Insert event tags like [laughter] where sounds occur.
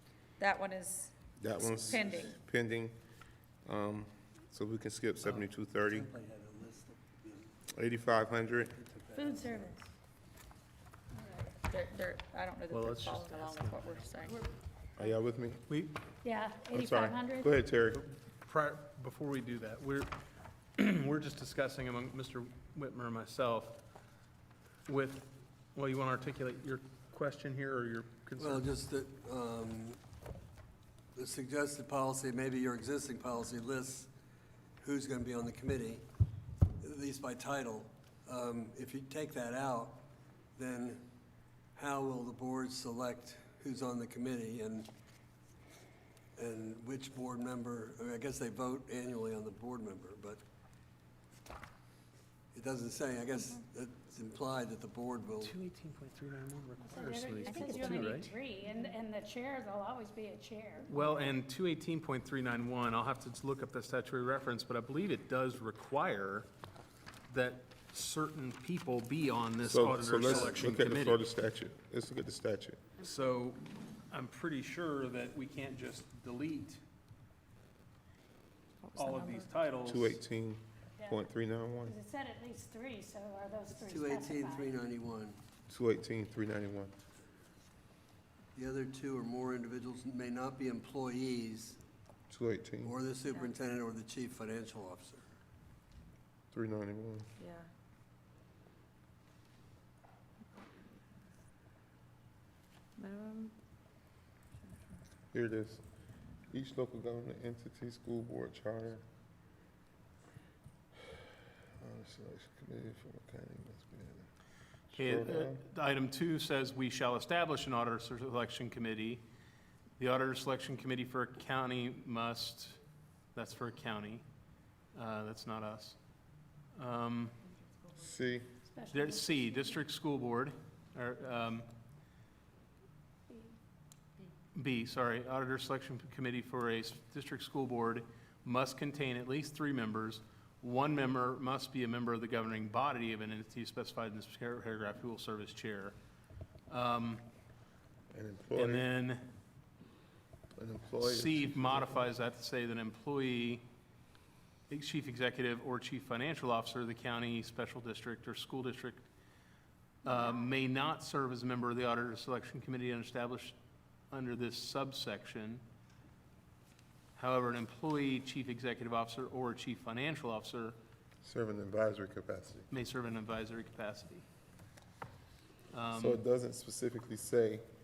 that one is that one's pending. pending. Um, so we can skip seventy-two thirty. Eighty-five hundred, Food service. They're, they're, I don't know that Well, they're let's just following along with what we're saying. are y'all with me? We, Yeah, I'm sorry. eighty-five hundred. Go ahead, Terry. prior, before we do that, we're, [clears throat] we're just discussing among Mr. Whitmer and myself with, well, you want to articulate your question here or your Well, concern? just that, um, the suggested policy, maybe your existing policy lists who's gonna be on the committee, at least by title. Um, if you take that out, then how will the board select who's on the committee and, and which board member, I mean, I guess they vote annually on the board member, but it doesn't say, I guess it's implied that the board will, Two eighteen point three nine one requires somebody I to think be you only two, need right? three, and, and the chair, there'll always be a chair. Well, and two eighteen point three nine one, I'll have to look up the statutory reference, but I believe it does require that certain people be on this So, so auditor let's selection look at the committee. Florida statute. Let's look at the statute. So I'm pretty sure that we can't just delete all of these titles. Two eighteen point three nine one, Because it said at least three, so are those three two eighteen, three specified? ninety-one. two eighteen, three ninety-one. The other two or more individuals may not be employees Two eighteen, or the superintendent or the chief financial officer. three ninety-one. Yeah. Minimum, Here it is. Each local government entity, school board charter. Honor selection committee for the county must be in it. Okay, Scroll down. uh, Item two says, "We shall establish an auditor selection committee. The auditor selection committee for a county must," that's for a county, uh, that's not us. Um, C, Special There's needs. C, district school board, or, um, B, sorry, auditor selection committee for a s- district school board must contain at least three members. One member must be a member of the governing body of an entity specified in this par- paragraph who will serve as chair. Um, an And employee, then an employee. C modifies that to say that an employee, ex- chief executive or chief financial officer of the county, special district, or school district uh, may not serve as a member of the auditor selection committee and established under this subsection. However, an employee, chief executive officer, or chief financial officer Serve in advisory capacity. may serve in advisory capacity. Um, So it doesn't specifically say